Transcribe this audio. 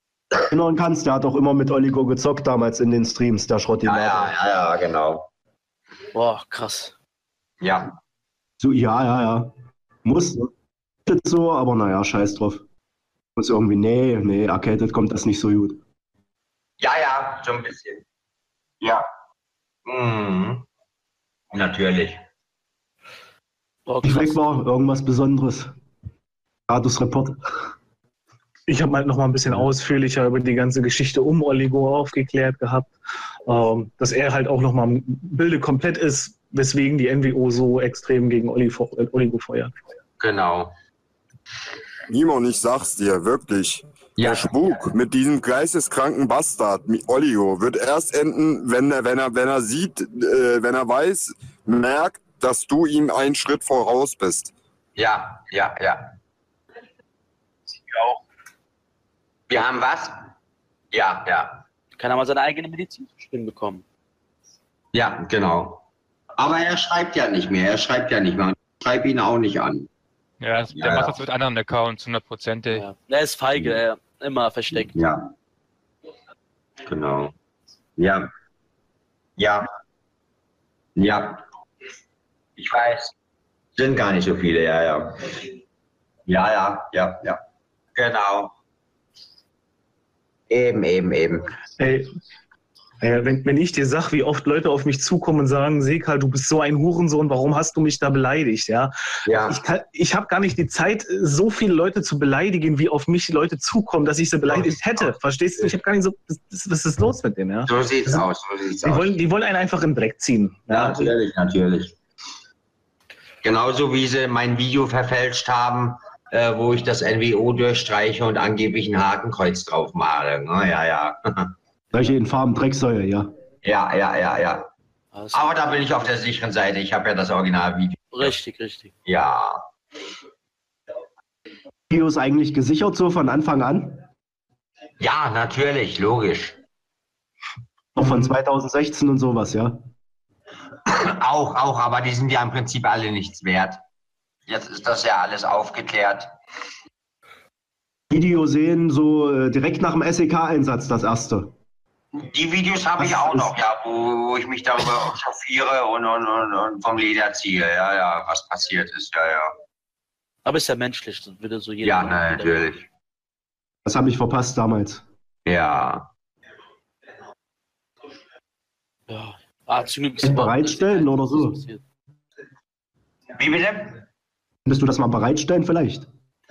Genau, und Kanz, der hat auch immer mit Oligo gezockt damals in den Streams, der Ja, Schrottinator. Ah, ja, ja, ja, genau. Boah, krass. Ja, So, ja, ja, ja. Muss. Ist so, aber naja, scheiß drauf. Muss irgendwie, nee, nee, Arcaded kommt das nicht so gut. ja, ja, so ein bisschen. Ja. Mhm. Natürlich. Boah, Ich krass. weg war, irgendwas Besonderes. Status Report. Ich habe halt noch mal ein bisschen ausführlicher über die ganze Geschichte um Oligo aufgeklärt gehabt, ähm, dass er halt auch noch mal im Bilde komplett ist, weswegen die NWO so extrem gegen Oli- Oligo feuert. Genau. Mimon, ich sag's dir, wirklich. Ja, Der Spuk mit diesem geisteskranken Bastard, Mi- Olio, wird erst enden, wenn er, wenn er, wenn er sieht, äh, wenn er weiß, merkt, dass du ihm einen Schritt voraus bist. ja, ja, ja. auch. Wir haben was? Ja, ja. Kann er mal seine eigene Medizin zu spielen bekommen? Ja, genau. Aber er schreibt ja nicht mehr. Er schreibt ja nicht mehr. Ich schreibe ihn auch nicht an. Ja, das, der Ja, macht ja. das mit anderen Accounts, hundertprozentig. Ja. Er ist feige, er immer versteckt. Ja. Genau. Ja. Ja. Ja. Ich weiß. Sind gar nicht so viele, ja, ja. Ja, ja, ja, ja. Genau. Eben, eben, eben. Ey, äh, wenn, wenn ich dir sag, wie oft Leute auf mich zukommen und sagen, Sekal, du bist so ein Hurensohn, warum hast du mich da beleidigt? Ja, Ja. ich, kann- ich habe gar nicht die Zeit, äh, so viele Leute zu beleidigen, wie auf mich Leute zukommen, dass ich sie beleidigt hätte. Verstehst du? Ich habe gar nicht so, was- was ist los mit dem? Ja, So sieht's aus, so sieht's die aus. wollen, die wollen einen einfach in den Dreck ziehen. Ja, Natürlich, natürlich. Genauso wie sie mein Video verfälscht haben, äh, wo ich das NWO durchstreiche und angeblich ein Hakenkreuz drauf male. Na, ja, ja. Solche infamen Drecksäue, ja. Ja, ja, ja, ja. Das- Aber da bin ich auf der sicheren Seite. Ich habe ja das Originalvideo. Richtig, richtig. Ja. Video ist eigentlich gesichert so von Anfang an. Ja, natürlich, logisch. Auch Mhm. von 2016 und sowas, ja. Auch, auch, aber die sind ja im Prinzip alle nichts wert. Jetzt ist das ja alles aufgeklärt. Video sehen, so äh, direkt nach dem SEK-Einsatz das erste. Die Videos habe ich Das auch ist- noch, ja, wo, wo ich mich darüber chauffiere und, und, und, und vom Leder ziehe. Ja, ja, was passiert ist, ja, ja. Aber ist ja menschlich, das würde so jeder. Ja, machen. na, natürlich. Das habe ich verpasst damals. Ja. Ja. Ah, zum Glück ist Bereitstellen oder so? Wie bitte? Könntest du das mal bereitstellen vielleicht?